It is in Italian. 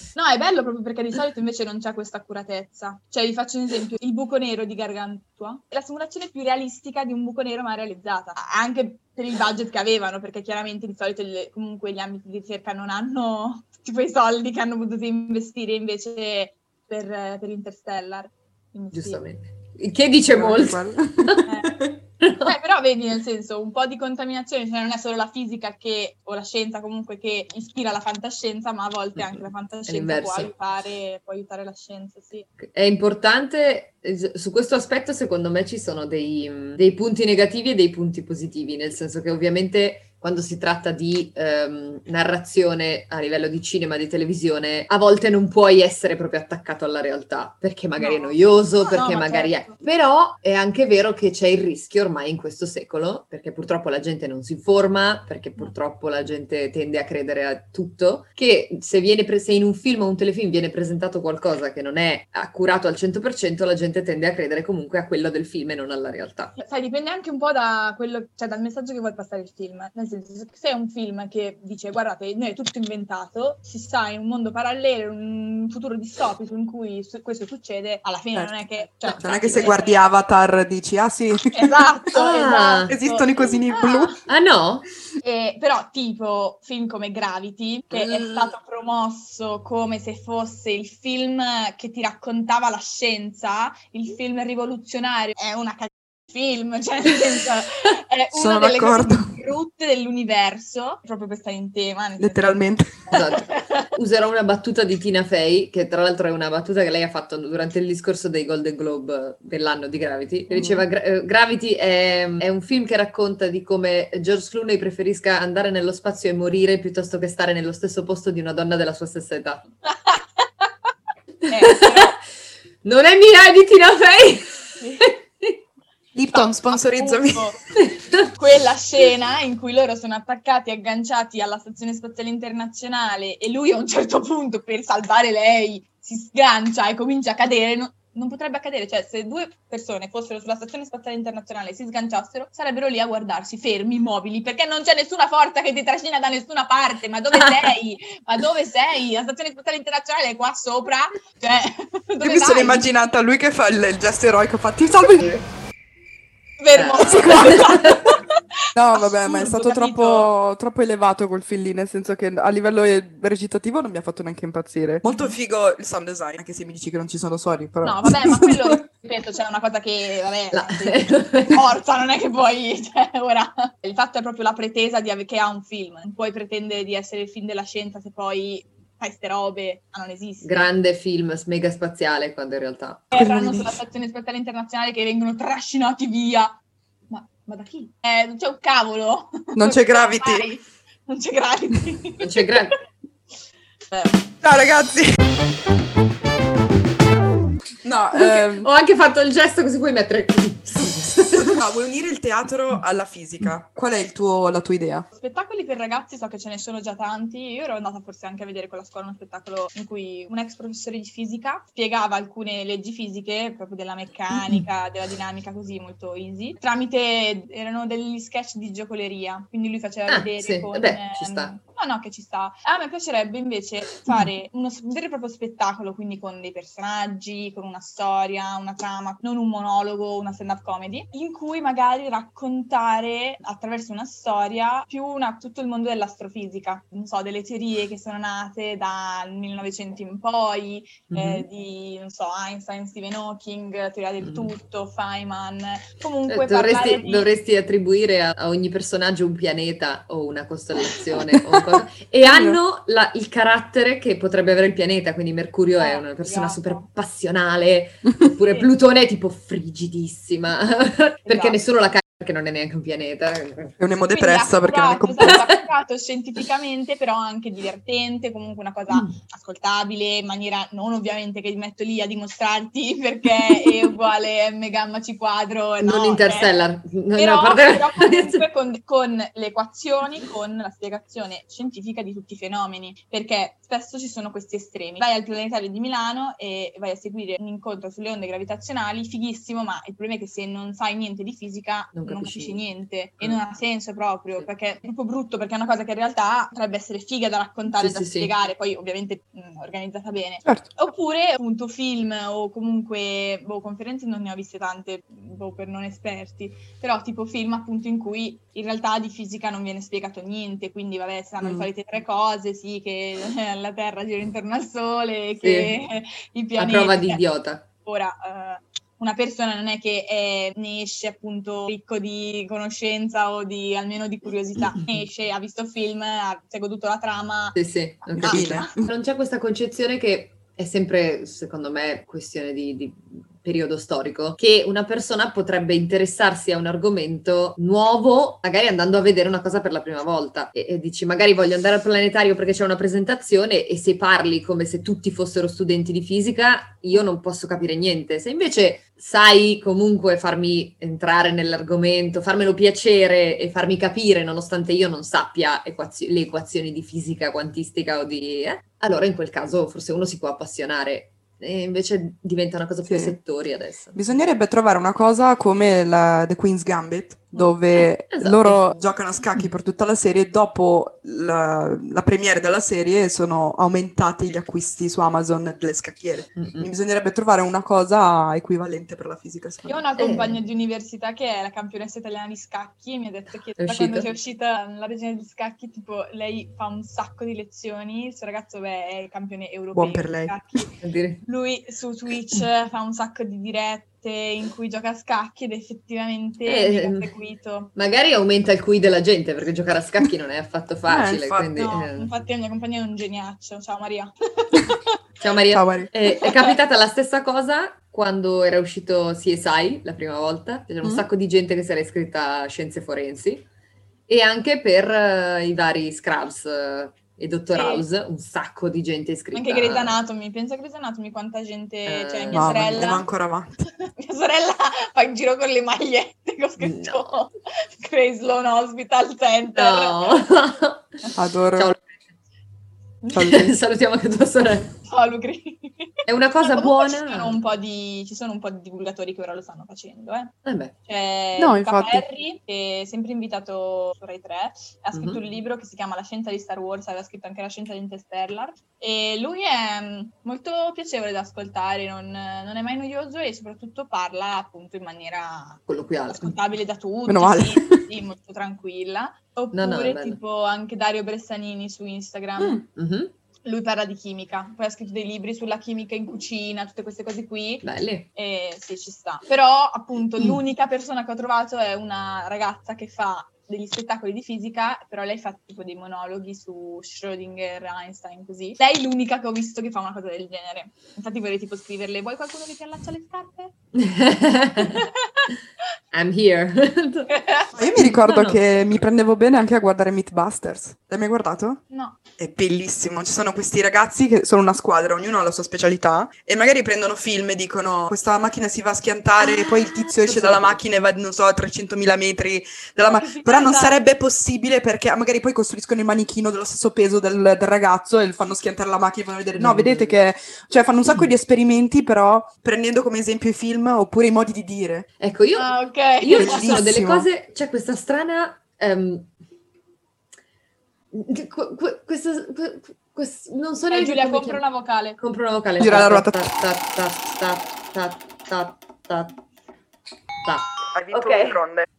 No, è bello proprio perché di solito invece non c'è questa accuratezza. Cioè, vi faccio un esempio: il buco nero di Gargantua è la simulazione più realistica di un buco nero mai realizzata, anche per il budget che avevano, perché chiaramente di solito il- comunque gli ambiti di ricerca non hanno tutti quei soldi che hanno potuto investire invece per, per Interstellar. Quindi sì. Giustamente. Il Che dice molto. Cioè, Beh, Cioè, però vedi, nel senso, un po' di contaminazione, cioè non è solo la fisica che, o la scienza comunque che ispira la fantascienza, ma a volte anche la fantascienza può l'inverso. aiutare, può aiutare la scienza, sì. È importante, eh, su questo aspetto secondo me ci sono dei, mh, dei punti negativi e dei punti positivi, nel senso che ovviamente quando si tratta di ehm, narrazione a livello di cinema, di televisione, a volte non puoi essere proprio attaccato alla realtà, perché magari è No. noioso, No, perché no, ma magari certo. è... Però è anche vero che c'è il rischio ormai in questo secolo, perché purtroppo la gente non si informa, perché purtroppo la gente tende a credere a tutto, che se, viene pre- se in un film o un telefilm viene presentato qualcosa che non è accurato al 100%, la gente tende a credere comunque a quello del film e non alla realtà. Sai, dipende anche un po' da quello, cioè dal messaggio che vuoi passare il film. Nel senso, se è un film che dice guardate, noi è tutto inventato, si sta in un mondo parallelo, in un futuro distopico in cui su- questo succede, alla fine Certo. non è che... Cioè, Non è che se guardi Avatar dici, ah sì, Esatto, Ah, esatto. esistono i cosini Ah. blu. Ah no? Eh, però tipo film come Gravity, che è Mm. stato promosso come se fosse il film che ti raccontava la scienza, il film rivoluzionario, è una cagata di film, cioè nel senso, Esatto. è una Sono delle d'accordo. cose più brutte dell'universo, proprio per stare in tema. nel senso- Letteralmente. Esatto. Userò una battuta di Tina Fey, che tra l'altro è una battuta che lei ha fatto durante il discorso dei Golden Globe dell'anno di Gravity. Che diceva: "Gra- eh, Gravity è, è un film che racconta di come George Clooney preferisca andare nello spazio e morire piuttosto che stare nello stesso posto di una donna della sua stessa età. Eh, però- non è mia, è di Tina Fey! Lipton, sponsorizzami. Appunto, quella scena in cui loro sono attaccati e agganciati alla stazione spaziale internazionale e lui a un certo punto per salvare lei si sgancia e comincia a cadere. no- non potrebbe accadere, cioè se due persone fossero sulla stazione spaziale internazionale e si sganciassero, sarebbero lì a guardarsi fermi, immobili, perché non c'è nessuna forza che ti trascina da nessuna parte. Ma dove sei? Ma dove sei? La stazione spaziale internazionale è qua sopra. Cioè, dove Io mi sono vai? immaginata lui che fa il, il gesto eroico, fa ti salvo il-". Fermo. Eh, sì, no, No, vabbè, ma è stato troppo, troppo elevato quel film lì, nel senso che a livello eh, recitativo non mi ha fatto neanche impazzire. Molto figo il sound design, anche se mi dici che non ci sono suoni, però... No, vabbè, ma quello, ripeto, c'è una cosa che, vabbè, La- sì, forza, non è che puoi, cioè, ora... Il fatto è proprio la pretesa di ave- che ha un film. Non puoi pretendere di essere il film della scienza se poi fai ste robe, ma non esiste. Grande film s- mega spaziale, quando in realtà. Eh, saranno sulla stazione spaziale internazionale che vengono trascinati via. Ma, ma da chi? Eh, non c'è un cavolo. Non c'è Gravity. Vai. Non c'è Gravity. Non c'è gra- Eh, Ciao ragazzi! No, ehm, Ho anche fatto il gesto così puoi mettere. no, vuoi unire il teatro alla fisica? Qual è il tuo- la tua idea? Spettacoli per ragazzi so che ce ne sono già tanti. Io ero andata forse anche a vedere con la scuola uno spettacolo in cui un ex professore di fisica spiegava alcune leggi fisiche, proprio della meccanica, della dinamica, così molto easy. Tramite erano degli sketch di giocoleria. Quindi lui faceva Ah, vedere sì, con. ehm, beh, ci sta. No, no, che ci sta. A me piacerebbe invece fare uno s- vero e proprio spettacolo, quindi con dei personaggi, con una storia, una trama, non un monologo, una stand-up comedy, in cui magari raccontare attraverso una storia più una- tutto il mondo dell'astrofisica, non so, delle teorie che sono nate dal 1900 in poi, eh, di, non so, Einstein, Stephen Hawking, teoria del Mhm. tutto, Feynman, comunque Cioè, parlare dovresti, di... dovresti attribuire a, a ogni personaggio un pianeta o una costellazione o qualcosa cosa. E hanno la- il carattere che potrebbe avere il pianeta, quindi Mercurio è Eh, una persona esatto. super passionale, oppure Sì. Plutone è tipo frigidissima, perché Esatto. nessuno la caga, perché non è neanche un pianeta. È un'emo Quindi depressa perché non è accurato, complessa. esatto, accurato scientificamente, però anche divertente, comunque una cosa ascoltabile, in maniera non ovviamente che metto lì a dimostrarti perché è uguale m gamma c quadro. no, non cioè, Interstellar. No, Però, no, a parte- però comunque con, con le equazioni, con la spiegazione scientifica di tutti i fenomeni, perché spesso ci sono questi estremi. Vai al planetario di Milano e vai a seguire un incontro sulle onde gravitazionali, fighissimo, ma il problema è che se non sai niente di fisica Non non, capisci capisci niente e Mm. non ha senso proprio, Sì. perché è proprio brutto, perché è una cosa che in realtà potrebbe essere figa da raccontare, Sì, da sì, sì. spiegare, poi ovviamente mh, organizzata bene. Certo. Oppure appunto film o comunque boh, conferenze non ne ho viste tante boh, per non esperti, però tipo film appunto in cui in realtà di fisica non viene spiegato niente, quindi vabbè saranno le Mm. solite tre cose, sì che la Terra gira intorno al Sole, che i a pianeti... prova di cioè, idiota. Ora, eh, una persona non è che eh, ne esce appunto ricco di conoscenza o di almeno di curiosità, ne esce, ha visto film, ha, si è goduto la trama, Sì, sì, ho Ah, capito. esatto. sì. Non c'è questa concezione che è sempre, secondo me, questione di, di periodo storico, che una persona potrebbe interessarsi a un argomento nuovo, magari andando a vedere una cosa per la prima volta. E, e dici, magari voglio andare al planetario perché c'è una presentazione e se parli come se tutti fossero studenti di fisica, io non posso capire niente. Se invece sai comunque farmi entrare nell'argomento, farmelo piacere e farmi capire, nonostante io non sappia equazio- le equazioni di fisica quantistica o di... eh, allora in quel caso forse uno si può appassionare. E invece diventa una cosa più a Sì. settori adesso. Bisognerebbe trovare una cosa come la The Queen's Gambit, dove esatto. loro giocano a scacchi per tutta la serie e dopo la, la premiere della serie sono aumentati gli acquisti su Amazon delle scacchiere. Mm, Mm-mm. Quindi bisognerebbe trovare una cosa equivalente per la fisica, secondo Io ho me. una compagna di università che è la campionessa italiana di scacchi e mi ha detto che È da uscita? quando è uscita la regione di scacchi, tipo, lei fa un sacco di lezioni, il suo ragazzo beh, è campione europeo Buon per di lei. scacchi. Per dire. Lui su Twitch fa un sacco di dirette in cui gioca a scacchi ed effettivamente Eh, viene ehm, seguito. Magari aumenta il QI della gente perché giocare a scacchi non è affatto facile. infatti, quindi, No, eh. Eh, infatti la mia compagna è un geniaccio. Ciao Maria. Ciao Maria. Ciao, Mari. Eh, è capitata la stessa cosa quando era uscito CSI la prima volta, c'era un Mm. sacco di gente che si era iscritta a Scienze Forensi e anche per eh, i vari Scrubs eh, e Dottor Sì. House, un sacco di gente iscritta. Anche Grey's Anatomy. Pensa a Grey's Anatomy quanta gente... Eh, cioè mia Ah. Mamma mia, sorella... andiamo ancora avanti. Mia sorella fa in giro con le magliette che ho scritto Crazy Loan Hospital Center. No. Adoro. Ciao. Ciao, Luca. Salutiamo anche tua sorella. Ciao, Lucri. È una cosa Comunque buona. Ci sono, un po di, ci sono un po' di divulgatori che ora lo stanno facendo, eh. Eh beh, C'è No, Luca infatti. Ferri, che è sempre invitato su Rai 3, ha scritto Mhm. un libro che si chiama La scienza di Star Wars, aveva scritto anche La scienza di Interstellar, e lui è mm, molto piacevole da ascoltare, non, non è mai noioso e soprattutto parla appunto in maniera colloquiale. ascoltabile da tutti, Meno male. Sì, sì, molto tranquilla. Oppure No, no, è bello. tipo anche Dario Bressanini su Instagram, Mm, Mhm, lui parla di chimica, poi ha scritto dei libri sulla chimica in cucina, tutte queste cose qui. Belli. E sì, ci sta. Però appunto Mm. l'unica persona che ho trovato è una ragazza che fa degli spettacoli di fisica, però lei fa tipo dei monologhi su Schrödinger, Einstein, così. Lei è l'unica che ho visto che fa una cosa del genere. Infatti vorrei tipo scriverle, vuoi qualcuno che ti allaccia le scarpe? I'm here. Ma Ah, Io mi ricordo No, no. che mi prendevo bene anche a guardare Mythbusters. L'hai mai guardato? no. È bellissimo, ci sono questi ragazzi che sono una squadra, ognuno ha la sua specialità e magari prendono film e dicono questa macchina si va a schiantare e poi il tizio Ah, esce sì. dalla macchina e va, non so, a 300.000 metri dalla ma- Che figata. Però esatto. non sarebbe possibile perché ah, magari poi costruiscono il manichino dello stesso peso del, del ragazzo e lo fanno schiantare la macchina e fanno vedere. No, Mm. vedete che... Cioè fanno un sacco di esperimenti però prendendo come esempio i film oppure i modi di dire. Ecco, io Ah, ok. Io ci sono delle Bellissimo. cose, c'è questa strana. ehm, che- que- que- questa, que- quest- non so Eh, neanche Giulia, come compra chiam- una vocale. compro una vocale. Gira la ruota. Ta, ta, ta, ta, ta, ta, ta, ta. Hai vinto Ok.